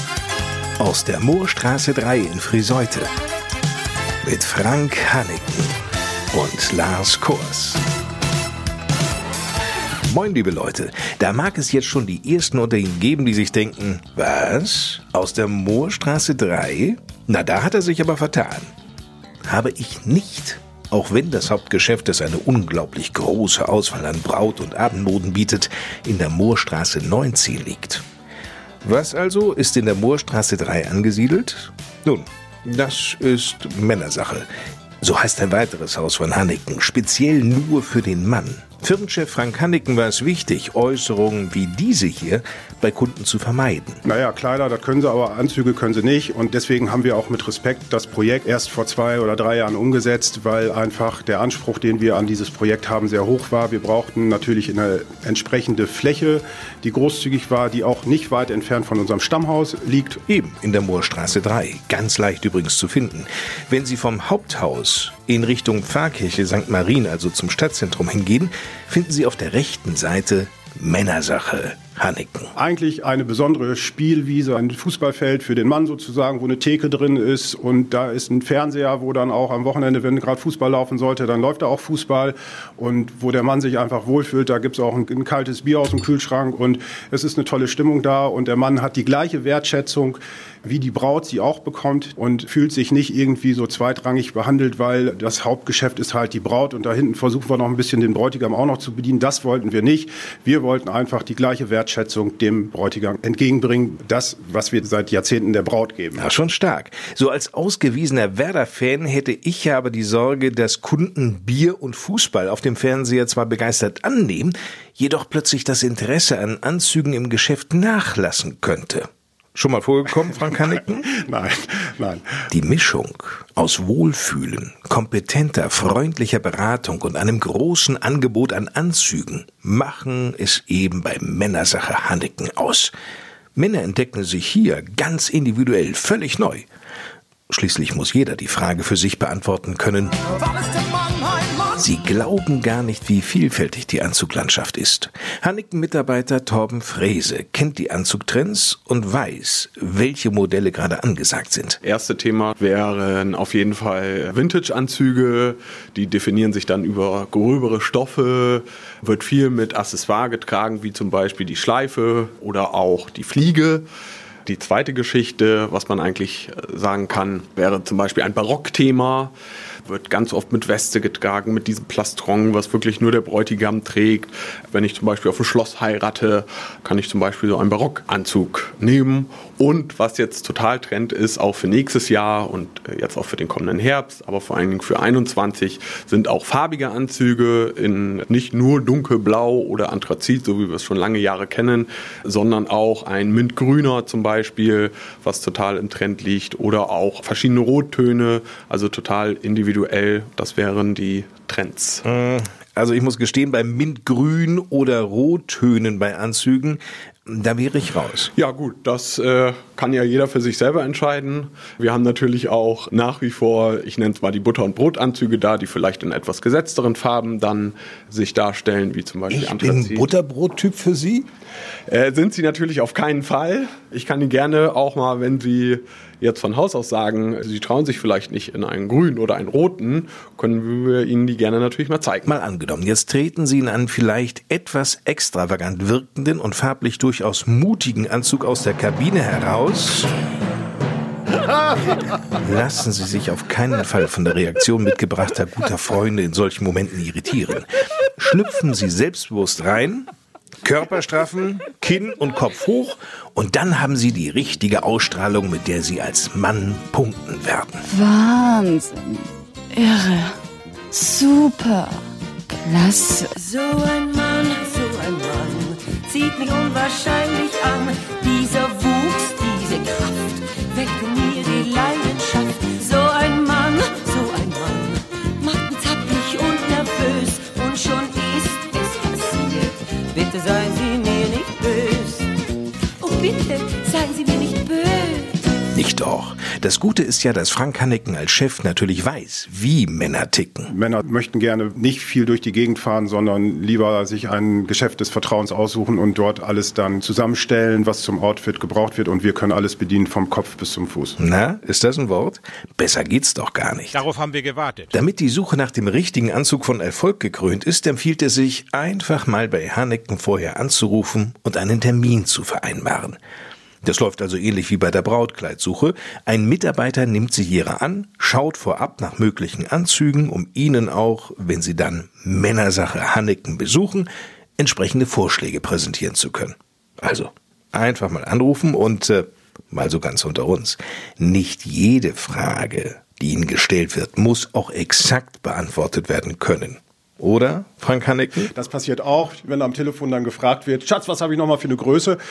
Aus der Moorstraße 3 in Friseute. Mit Frank Hanneken und Lars Kors. Moin, liebe Leute. Da mag es jetzt schon die ersten unter Ihnen geben, die sich denken, was? Aus der Moorstraße 3? Na, da hat er sich aber vertan. Habe ich nicht. Auch wenn das Hauptgeschäft, das eine unglaublich große Auswahl an Braut- und Abendmoden bietet, in der Moorstraße 19 liegt. Was also ist in der Moorstraße 3 angesiedelt? Nun, das ist Männersache. So heißt ein weiteres Haus von Hanneken, speziell nur für den Mann. Firmenchef Frank Hanneken war es wichtig, Äußerungen wie diese hier bei Kunden zu vermeiden. Naja, Kleider, das können sie, aber Anzüge können sie nicht. Und deswegen haben wir auch mit Respekt das Projekt erst vor zwei oder drei Jahren umgesetzt, weil einfach der Anspruch, den wir an dieses Projekt haben, sehr hoch war. Wir brauchten natürlich eine entsprechende Fläche, die großzügig war, die auch nicht weit entfernt von unserem Stammhaus liegt. Eben in der Moorstraße 3. Ganz leicht übrigens zu finden. Wenn Sie vom Haupthaus in Richtung Pfarrkirche St. Marien, also zum Stadtzentrum hingehen, finden Sie auf der rechten Seite Männersache Hanneken. Eigentlich eine besondere Spielwiese, ein Fußballfeld für den Mann sozusagen, wo eine Theke drin ist und da ist ein Fernseher, wo dann auch am Wochenende, wenn gerade Fußball laufen sollte, dann läuft da auch Fußball und wo der Mann sich einfach wohlfühlt, da gibt es auch ein, ein kaltes Bier aus dem Kühlschrank und es ist eine tolle Stimmung da und der Mann hat die gleiche Wertschätzung, wie die Braut sie auch bekommt und fühlt sich nicht irgendwie so zweitrangig behandelt, weil das Hauptgeschäft ist halt die Braut und da hinten versuchen wir noch ein bisschen den Bräutigam auch noch zu bedienen. Das wollten wir nicht. Wir wollten einfach die gleiche Wertschätzung dem Bräutigam entgegenbringen. Das, was wir seit Jahrzehnten der Braut geben. Ja, schon stark. So als ausgewiesener Werder-Fan hätte ich aber die Sorge, dass Kunden Bier und Fußball auf dem Fernseher zwar begeistert annehmen, jedoch plötzlich das Interesse an Anzügen im Geschäft nachlassen könnte. Schon mal vorgekommen, Frank Hanneken? nein, nein. Die Mischung aus Wohlfühlen, kompetenter, freundlicher Beratung und einem großen Angebot an Anzügen machen es eben bei Männersache Hanneken aus. Männer entdecken sich hier ganz individuell, völlig neu. Schließlich muss jeder die Frage für sich beantworten können. Sie glauben gar nicht, wie vielfältig die Anzuglandschaft ist. Hanneken-Mitarbeiter Torben Frese kennt die Anzugtrends und weiß, welche Modelle gerade angesagt sind. Erste Thema wären auf jeden Fall Vintage-Anzüge. Die definieren sich dann über gröbere Stoffe, wird viel mit Accessoire getragen, wie zum Beispiel die Schleife oder auch die Fliege. Die zweite Geschichte, was man eigentlich sagen kann, wäre zum Beispiel ein Barockthema wird ganz oft mit Weste getragen, mit diesem Plastron, was wirklich nur der Bräutigam trägt. Wenn ich zum Beispiel auf ein Schloss heirate, kann ich zum Beispiel so einen Barockanzug nehmen. Und was jetzt total Trend ist, auch für nächstes Jahr und äh, jetzt auch für den kommenden Herbst, aber vor allen Dingen für 21, sind auch farbige Anzüge in nicht nur dunkelblau oder Anthrazit, so wie wir es schon lange Jahre kennen, sondern auch ein Mintgrüner zum Beispiel, was total im Trend liegt, oder auch verschiedene Rottöne, also total individuell individuell. Das wären die Trends. Äh, also ich muss gestehen, bei Mintgrün oder Rottönen bei Anzügen, da wäre ich raus. Ja gut, das äh, kann ja jeder für sich selber entscheiden. Wir haben natürlich auch nach wie vor, ich nenne es mal die Butter- und Brotanzüge da, die vielleicht in etwas gesetzteren Farben dann sich darstellen, wie zum Beispiel ich Anthrazit. bin Butterbrottyp für Sie? Äh, sind Sie natürlich auf keinen Fall. Ich kann Ihnen gerne auch mal, wenn Sie jetzt von Haus aus sagen, Sie trauen sich vielleicht nicht in einen grünen oder einen roten, können wir Ihnen die gerne natürlich mal zeigen. Mal angenommen, jetzt treten Sie in einen vielleicht etwas extravagant wirkenden und farblich durchaus mutigen Anzug aus der Kabine heraus. Lassen Sie sich auf keinen Fall von der Reaktion mitgebrachter guter Freunde in solchen Momenten irritieren. Schlüpfen Sie selbstbewusst rein, Körper straffen, Kinn und Kopf hoch und dann haben Sie die richtige Ausstrahlung, mit der Sie als Mann punkten werden. Wahnsinn. Irre. Super. Klasse. So ein Mann, so ein Mann, zieht mich unwahrscheinlich an. Dieser Bitte seien Sie mir nicht böse. Oh, bitte, seien Sie mir nicht böse. Nicht doch. Das Gute ist ja, dass Frank Hanneken als Chef natürlich weiß, wie Männer ticken. Männer möchten gerne nicht viel durch die Gegend fahren, sondern lieber sich ein Geschäft des Vertrauens aussuchen und dort alles dann zusammenstellen, was zum Outfit gebraucht wird und wir können alles bedienen vom Kopf bis zum Fuß. Na, ist das ein Wort? Besser geht's doch gar nicht. Darauf haben wir gewartet. Damit die Suche nach dem richtigen Anzug von Erfolg gekrönt ist, empfiehlt es sich, einfach mal bei Hanneken vorher anzurufen und einen Termin zu vereinbaren. Das läuft also ähnlich wie bei der Brautkleidsuche. Ein Mitarbeiter nimmt sie ihre an, schaut vorab nach möglichen Anzügen, um ihnen auch, wenn sie dann Männersache Hanneken besuchen, entsprechende Vorschläge präsentieren zu können. Also einfach mal anrufen und äh, mal so ganz unter uns. Nicht jede Frage, die Ihnen gestellt wird, muss auch exakt beantwortet werden können. Oder, Frank Hanneken? Das passiert auch, wenn am Telefon dann gefragt wird, Schatz, was habe ich nochmal für eine Größe?